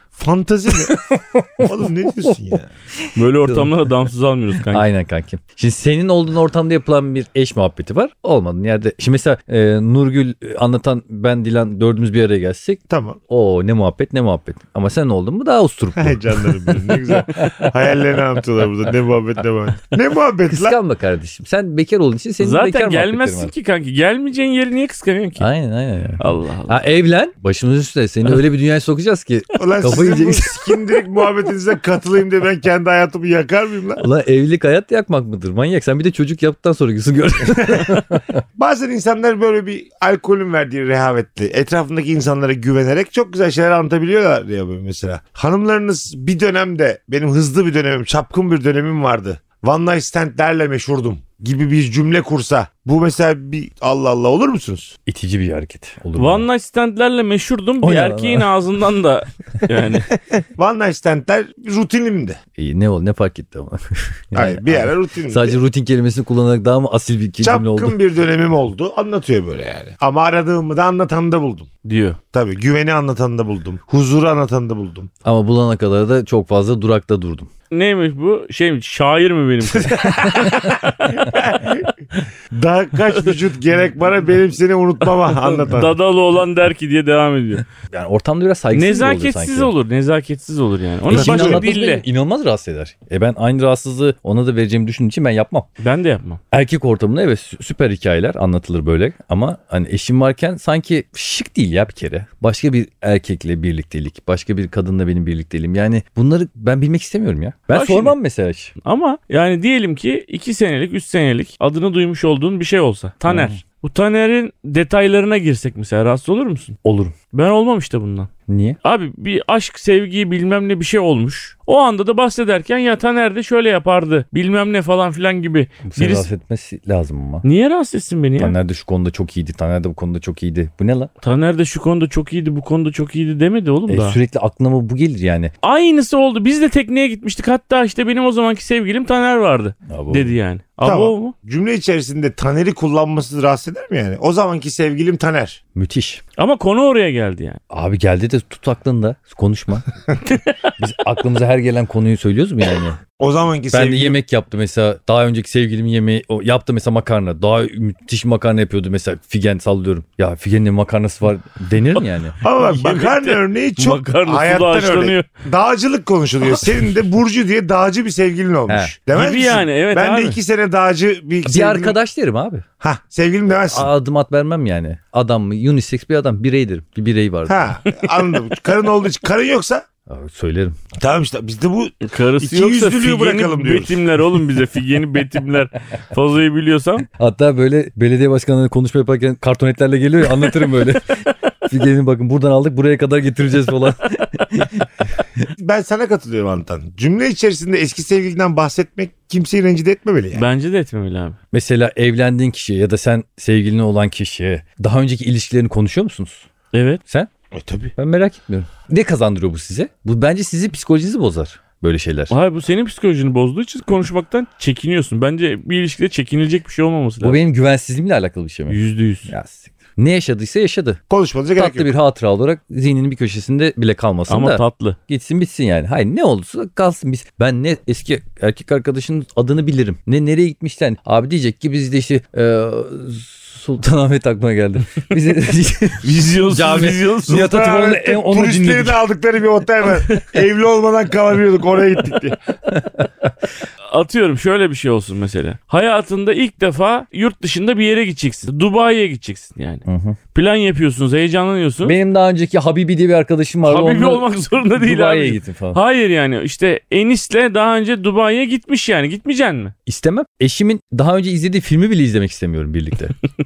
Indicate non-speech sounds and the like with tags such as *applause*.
Fantezi *laughs* mi? Oğlum ne diyorsun ya? Böyle ortamlara damsız almıyoruz kanka. Aynen kankim. Şimdi senin olduğun ortamda yapılan bir eş muhabbeti var. Olmadığın yerde. Şimdi mesela e, Nurgül e, anlatan ben Dilan dördümüz bir araya gelsek. Tamam. *laughs* O ne muhabbet ne muhabbet. Ama sen oldun mu daha usturup. Heyecanlarım benim. Ne güzel. Hayallerini anlatıyorlar burada. Ne muhabbet ne muhabbet. Ne muhabbet lan? Kıskanma kardeşim. Sen bekar olduğun için senin bekar Zaten muhabbetlerin gelmezsin var. ki kanka. Gelmeyeceğin yeri niye kıskanıyorsun ki? Aynen aynen. ya. Allah Allah. Ha, evlen. Başımız üstüne. Seni öyle bir dünyaya sokacağız *laughs* ki. Ulan Kafayı sizin bu yiyeceksin. sikindirik muhabbetinize katılayım diye ben kendi hayatımı yakar mıyım lan? Ulan evlilik hayat yakmak mıdır? Manyak. Sen bir de çocuk yaptıktan sonra gözün gör. Bazen insanlar böyle bir alkolün verdiği rehavetli etrafındaki insanlara güvenerek çok güzel şeyler anlatabiliyorlar ya böyle mesela. Hanımlarınız bir dönemde benim hızlı bir dönemim çapkın bir dönemim vardı. One night standlerle meşhurdum gibi bir cümle kursa bu mesela bir Allah Allah olur musunuz? *laughs* İtici bir hareket. Olur mu? One night standlerle meşhurdum. O Bir ne lan? erkeğin ağzından *laughs* da yani. One night standler rutinimdi. İyi, ne oldu ne fark etti ama. Yani Hayır, bir ara rutinimdi. Sadece rutin kelimesini kullanarak daha mı asil bir kelime çapkın oldu? bir dönemim oldu anlatıyor böyle yani. Ama aradığımı da anlatanı da buldum. diyor. Tabii güveni anlatanı da buldum. Huzuru anlatanı da buldum. Ama bulana kadar da çok fazla durakta durdum. Neymiş bu? Şey mi? Şair mi *laughs* benim kız? Şey Daha kaç vücut gerek bana benim seni *laughs* unutmama anlatan. Dadalı olan der ki diye devam ediyor. Yani ortamda biraz saygısız da oluyor Nezaketsiz sanki. olur. Nezaketsiz olur yani. Onu Eşimle başka anlatmak dille. beni inanılmaz rahatsız eder. E ben aynı rahatsızlığı ona da vereceğimi düşündüğüm için ben yapmam. Ben de yapmam. Erkek ortamında evet sü- süper hikayeler anlatılır böyle ama hani eşim varken sanki şık değil ya bir kere. Başka bir erkekle birliktelik, başka bir kadınla benim birlikteliğim. Yani bunları ben bilmek istemiyorum ya. Ben Bak sormam mesela hiç. Ama yani diyelim ki 2 senelik 3 senelik adını duymuş olduğun bir şey olsa. Taner. Hmm. Bu Taner'in detaylarına girsek mesela rahatsız olur musun? Olurum. Ben olmam işte bundan. Niye? Abi bir aşk sevgi bilmem ne bir şey olmuş. O anda da bahsederken ya Taner de şöyle yapardı bilmem ne falan filan gibi. Seni Birisi- rahatsız etmesi lazım ama. Niye rahatsız etsin beni ya? Taner. Taner de şu konuda çok iyiydi. Taner de bu konuda çok iyiydi. Bu ne lan? de şu konuda çok iyiydi bu konuda çok iyiydi demedi oğlum E, daha. sürekli aklıma bu gelir yani. Aynısı oldu biz de tekneye gitmiştik hatta işte benim o zamanki sevgilim Taner vardı Ya bu- dedi yani. Tamam. Abo mu? Cümle içerisinde Taner'i kullanması rahatsız eder mi yani? O zamanki sevgilim Taner. Müthiş. Ama konu oraya geldi yani. Abi geldi de tut aklında *laughs* konuşma. Biz aklımıza her gelen konuyu söylüyoruz mu yani? O zamanki Ben de sevgilim. yemek yaptı mesela. Daha önceki sevgilimin yemeği o yaptı mesela makarna. Daha müthiş makarna yapıyordu mesela. Figen sallıyorum. Ya Figen'in makarnası var denir mi yani? Ama *laughs* bak makarna örneği çok Makarna suda hayattan örneği. haşlanıyor. Dağcılık *laughs* konuşuluyor. Senin de Burcu diye dağcı bir sevgilin olmuş. Demez Gibi misin? yani, evet Ben de abi. iki sene dağcı bir, *laughs* Bir sevgilim. arkadaş derim abi. Ha sevgilim demezsin. Adım at vermem yani. Adam mı? Unisex bir adam. Bireydir. Bir birey var. Ha *laughs* anladım. Karın olduğu için. Karın yoksa Abi Söylerim. tamam işte bizde bu Karısı İki yoksa yüzlülüğü figeni bırakalım diyoruz. betimler oğlum bize *laughs* figeni betimler. Fazlayı biliyorsam Hatta böyle belediye başkanları konuşma yaparken kartonetlerle geliyor ya anlatırım *laughs* böyle. Figen'in bakın buradan aldık buraya kadar getireceğiz falan. ben sana katılıyorum Antan. Cümle içerisinde eski sevgilinden bahsetmek kimseyi rencide etmemeli yani. Bence de etmemeli abi. *laughs* Mesela evlendiğin kişiye ya da sen sevgilin olan kişiye daha önceki ilişkilerini konuşuyor musunuz? Evet. Sen? E tabii. Ben merak etmiyorum. Ne kazandırıyor bu size? Bu bence sizi psikolojinizi bozar böyle şeyler. Hayır bu senin psikolojini bozduğu için konuşmaktan çekiniyorsun. Bence bir ilişkide çekinilecek bir şey olmaması Bu lazım. benim güvensizliğimle alakalı bir şey mi? Yüzde yüz. Ya siktir. Ne yaşadıysa yaşadı. Konuşmanıza gerek Tatlı yok. bir hatıra olarak zihninin bir köşesinde bile kalmasın Ama da *laughs* tatlı. gitsin bitsin yani. Hayır ne olursa kalsın biz. Ben ne eski erkek arkadaşının adını bilirim. Ne nereye gitmişten. Abi diyecek ki biz de işte e, Sultanahmet aklıma *laughs* geldi. Biz de- Vizyonsuz Cami- vizyonsuz. Nihat Atıboğlu'nun en- onu Turistleri dinledik. de aldıkları bir otel *laughs* var. Evli olmadan kalamıyorduk oraya gittik diye. Atıyorum şöyle bir şey olsun mesela. Hayatında ilk defa yurt dışında bir yere gideceksin. Dubai'ye gideceksin yani. Hı hı. Plan yapıyorsunuz, heyecanlanıyorsun. Benim daha önceki Habibi diye bir arkadaşım vardı. Habibi Onunla olmak zorunda değil Dubai'ye abi. gittim falan. Hayır yani işte Enis'le daha önce Dubai'ye gitmiş yani. Gitmeyeceksin mi? İstemem. Eşimin daha önce izlediği filmi bile izlemek istemiyorum birlikte.